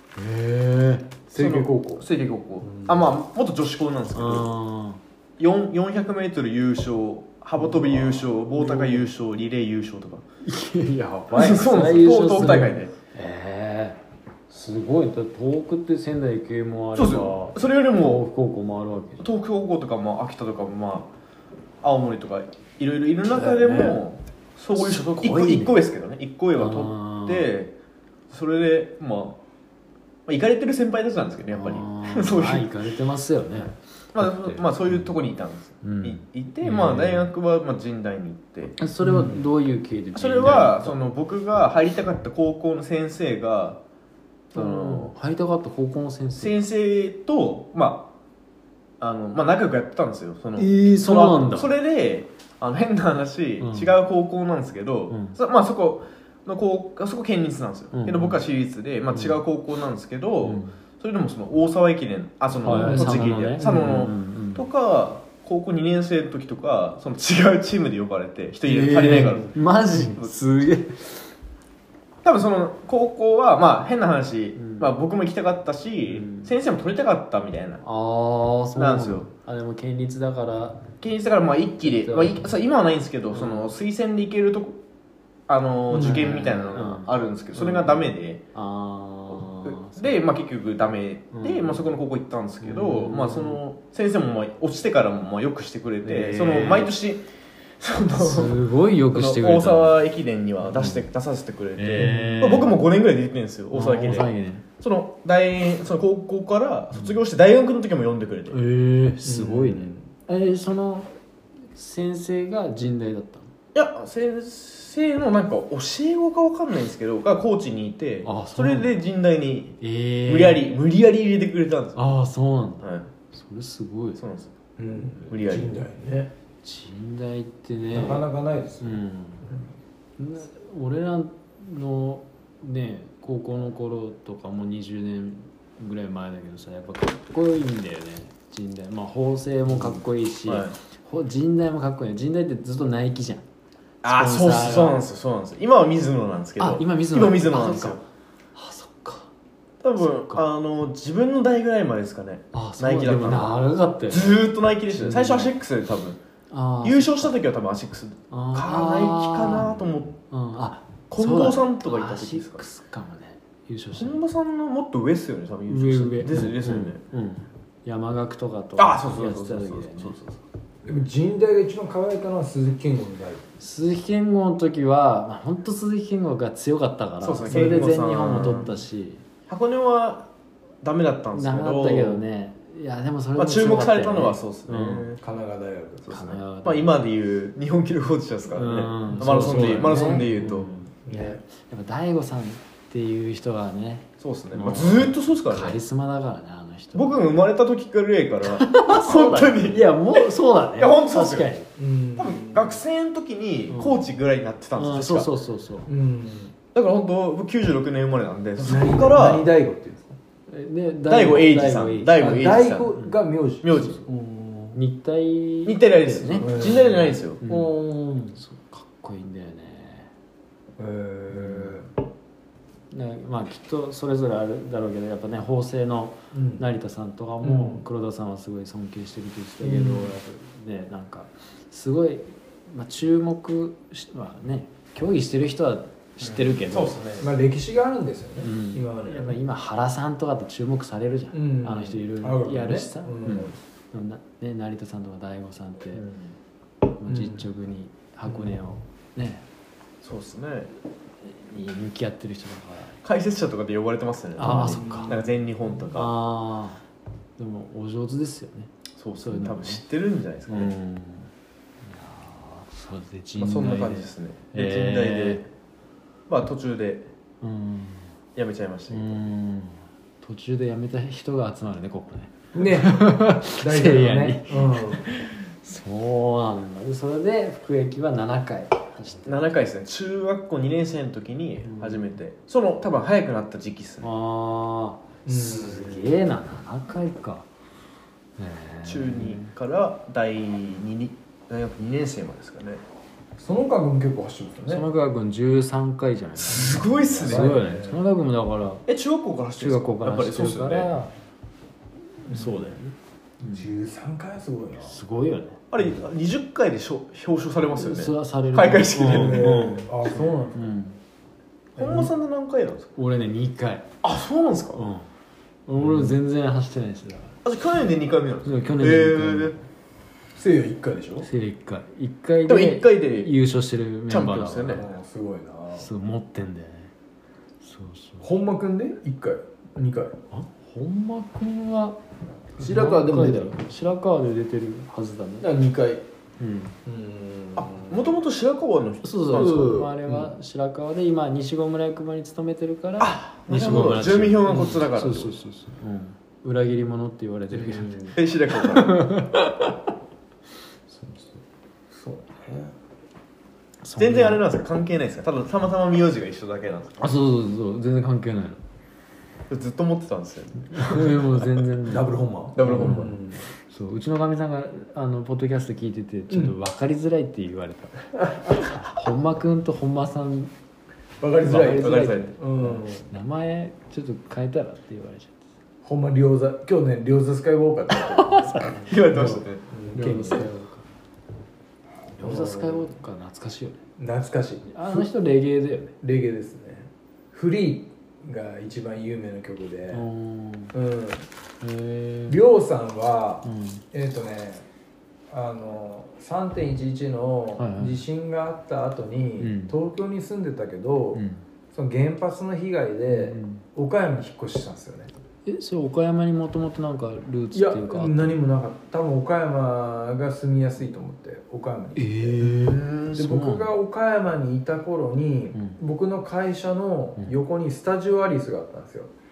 え成蹊高校成蹊高校、あまあ元女子校なんですけどあ 400m 優勝幅跳び優勝棒高優勝リレー優勝とかーやばい そうなんですよ東東大会でええすごいだって東北って仙台系もあればそうですよそれより東も北高校もあるわけじゃん東京高校とか、まあ、秋田とか、まあ、青森とかいろいろいる中でも、そうだそういうすごいね1個一個上ですけどね1個上は取ってそれでまあまあ行かれてる先輩たちなんですけどねやっぱありー そういう、まあ行かれてますよねまだってあ、まあそういうとこにいたんですよ、うんいいて、まあ、大学は、まあ、神代に行って、それはどういう経緯でそれはその僕が入りたかった高校の先生がその入りたかった高校の先生先生とまああのまあ仲良くやってたんですよそのええそうなんだそれであの変な話、うん違う高校なんですけど、うんそまあそこの高校そこ県立なんですよ、うんけど僕は私立で、まあ、違う高校なんですけど、うんそれでもその大沢駅伝あそはいはのい栃木佐野のでね佐野のうんうんうんとか高校2年生の時とかその違うチームで呼ばれて人足りないから、マジすげえ多分その高校はまあ変な話、んまあ、僕も行きたかったし、うん先生も取りたかったみたいあなあそうなんですよあでも県立だから県立だからまあ一期で、そうまあ、いそう今はないんですけど、その推薦で行けるとこあのー受験みたいなのがあるんですけど、それがダメで、ああで、まあ、結局ダメで、うんまあ、そこの高校行ったんですけど、うんまあ、その先生もまあ落ちてからもまあよくしてくれて、へーその毎年そのすごいよくしてそくのれ大た沢駅伝には出して、出させてくれて、へーまあ僕も5年ぐらいで出てるんですよ大沢駅大伝駅伝その大その高校から卒業して大学の時も読んでくれて、ええすごいねえその先生が神大だったいや先生のなんか教え子かわかんないんですけどがコーチにいてあそそうなれんだで神大にえ無理やり、無理やり入れてくれたんですよああそうなんだはいそれすごいそうなんですうん無理やり神代ね神大ってねなかなかないですうよんな俺らのね高校の頃とかもう20年ぐらい前だけどさやっぱかっこいいんだよね人大まあ縫製もかっこいいし、うんはいほ人大もかっこいい人大ってずっとナイキじゃんあースそポンうサーがそうなんですよそうなんですよ今は水野なんですけどあ今水野今水野なんですあよあそっか多そっ分かあの自分の代ぐらいまでですかねあそうナイキだでったもら長かったよね ずーっとナイキでしたね最初アシックスで多分あー優勝した時は多分アシックスかナイキあーかなと思ってうんあ近藤さんとかいた時時でですかか6かもね優勝した本間さんのもっと上っすよね多分優勝上上ですよねですよねうん、山岳とかとあそうそうそうそやうってそた時だようねそうそうでも人大が一番輝いたのは鈴木健吾の代鈴木健吾の時は、まあ、本当鈴木健吾が強かったからそうそうれで全日健吾さん本も取ったし箱根はダメだったんですなけかどったけどねいやでもそれでまあ、も注強か目っよされねたのはそうですね、うん神奈川大学そうですね神奈川まあ今でいう日本記録保持者ですからね、うんマラそうソンでそうだよ言うねマラソンで言うと、いややっぱ大悟さんっていう人がねそうですね、まあ、ずーっとそうですからカねリスマだからねあの人僕が生まれた時からいか ら本当にいやもうそうだねいや本当そうっす確よかにうん多分学生の時にうんコーチぐらいになってたんですうんよ、確そうかそうそうそううんだから本当僕96年生まれなんでそこ何から何大悟っていうんですかで大悟英二さん大大悟英二さん悟が名字名字うん日体日体大ですねうん人大じゃないんですようんそうかっこいいんだよねへーねまあきっとそれぞれあるだろうけどやっぱね法政のうん成田さんとかうもん黒田さんはすごい尊敬してるって言ってたけど、うんやっぱねなんかすごい、まあ、注目しまあね競技してる人は知ってるけど、そうですねまあ歴史があるんですよねうん今までやっぱ今原さんとかって注目されるじゃん、うんあの人いろいあろやるしさ、うんでもなね、成田さんとか大悟さんって、んもう実直に箱根をね、そうですねに向き合ってる人だから解説者とかで呼ばれてますよねああたそまっにかなんか全日本とかああでもお上手ですよねそうそそうういうの多も分ね知ってるんじゃないですかね、いやーそれで人まあ、内そんな感じですねでへ近ー代でまあ途中でうん辞めちゃいましたうけどん途中で辞めた人が集まるねここね ね大丈夫ねうそうなんだそれで服役は7回走ってあ7回ですね中学校2年生の時に初めて、その多分早くなった時期ですねあーうんすげえな7回かねえ中2から第2に大学2年生までですかねんその間も結構走ってますよね園川君13回じゃないすすごいっすごいよね園川君もだからえ中学校から走って中る学ん校かですらやっぱ走りってそうっるすかよねらそうだよね13回はすごいなすごいよねあれ20回でしょ表彰されますよねそれはされる開会式でうんうんあそうなんですうん本間さんで何回なんですか俺ね2回あそうなんですかうん俺全然走ってないですだかあじゃあ去年で2回目なんですらか去え年のーせいや1回でしょせいで1回1回でも1で回で優勝してるメンバチャンピーオンだですかよらねうんすごいなそう持ってんだよねそうそう本間くんで1回2回あ本間君は白川でも出てる何回だろう白川で出てるはずだねだから2回ううんーんあもともと白川の人そうなそんうですそかう、あれは白川で今西郷村役場に勤めてるからあな西る郷ほど村住民票がこっちだからそうそうそうそう、うん、裏切り者って言われてるけど、え白川からそうだねそんな全然あれなんですか関係ないですかただたまたま名字が一緒だけなんですかあそうそうそう全然関係ない のずっと持ってたんですよねえもう全然ないダブル本ダブルホーム間うランんそううちのかみさんがあのポッドキャスト聞いててちょっと分かりづらいって言われた、本間くんと本間さんわかりづわらかいりづらいですねうん名前ちょっと変えたらって言われちゃっほんま両座今日ね両座スカイウォーカーって言われてましたね言ってるうんケニースカイウォーた餃子スカイウォーカー懐かしいよねカー懐かしいあの人レゲエだよねレゲエですねフリーが一番有名な曲でうんうんへりょうさんは、うんえっ、とねあの3.11はいはのい地震があった後に、うん東京に住んでたけど、うんその原発の被害で、うん岡山に引っ越したんですよねえそれ岡山にもともとなんかルーいツやっていうか何もなかった多分岡山が住みやすいと思って岡山にでえそうなんだ僕が岡山にいた頃に、ん僕の会社の横にスタジオアリスがあったんですよ、